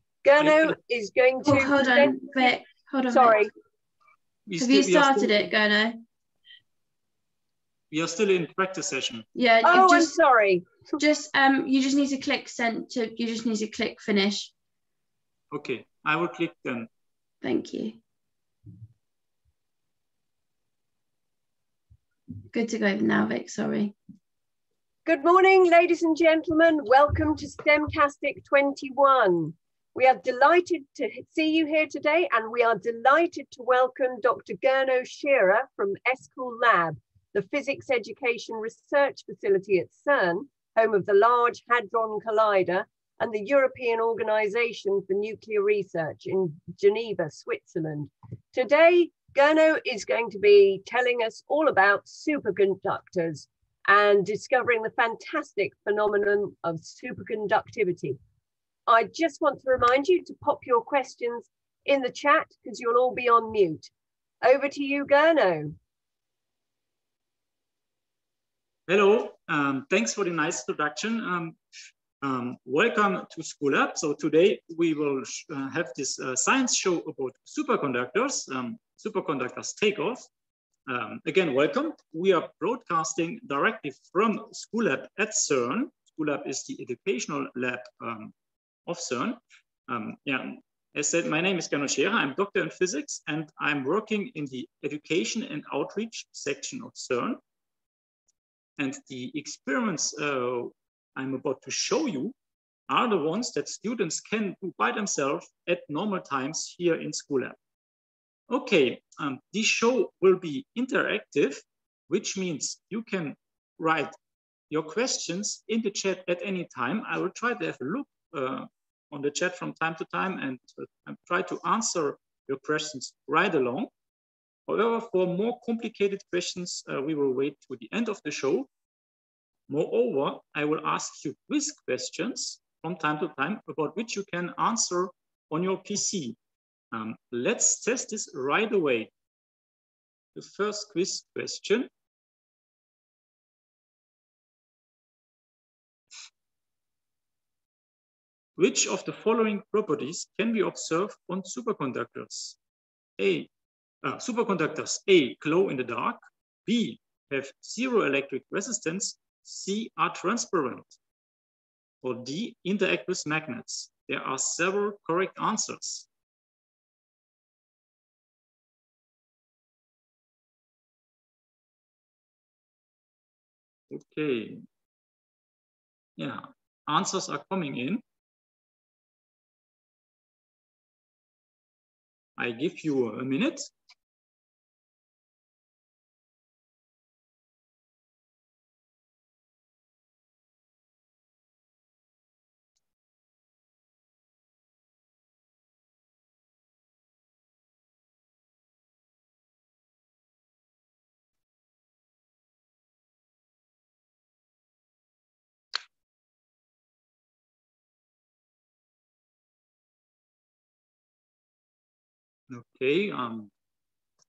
Gernot is going to... Oh, hold on, Vic. Hold on. Sorry. Have you started it, Gernot? We are still in practice session. Yeah. Oh, just, I'm sorry. Just um, you just need to click send to. You just need to click finish. Okay, I will click then. Thank you. Good to go now, Vic. Sorry. Good morning, ladies and gentlemen. Welcome to STEMtastic 21. We are delighted to see you here today, and we are delighted to welcome Dr. Gernot Scherer from S'Cool Lab, the Physics Education Research Facility at CERN, home of the Large Hadron Collider and the European Organization for Nuclear Research in Geneva, Switzerland. Today, Gernot is going to be telling us all about superconductors and discovering the fantastic phenomenon of superconductivity. I just want to remind you to pop your questions in the chat because you'll all be on mute. Over to you, Gernot. Hello, um, thanks for the nice introduction. Um, um, welcome to S'Cool Lab. So today we will uh, have this uh, science show about superconductors, um, superconductors takeoff. Um, again, welcome. We are broadcasting directly from S'Cool Lab at CERN. S'Cool Lab is the educational lab um, of CERN. yeah, as said, my name is Gernot Scherer. I'm doctor in physics and I'm working in the education and outreach section of CERN. And the experiments uh, I'm about to show you are the ones that students can do by themselves at normal times here in S'Cool Lab. Okay, um, this show will be interactive, which means you can write your questions in the chat at any time. I will try to have a look uh, on the chat from time to time and uh, try to answer your questions right along. However, for more complicated questions, uh, we will wait to the end of the show. Moreover, I will ask you quiz questions from time to time about which you can answer on your PC. Um, let's test this right away. The first quiz question. Which of the following properties can be observed on superconductors? A, uh, superconductors A, glow in the dark, B, have zero electric resistance, C, are transparent, or D, interact with magnets. There are several correct answers. Okay. Yeah, answers are coming in. I give you a minute. Okay, um,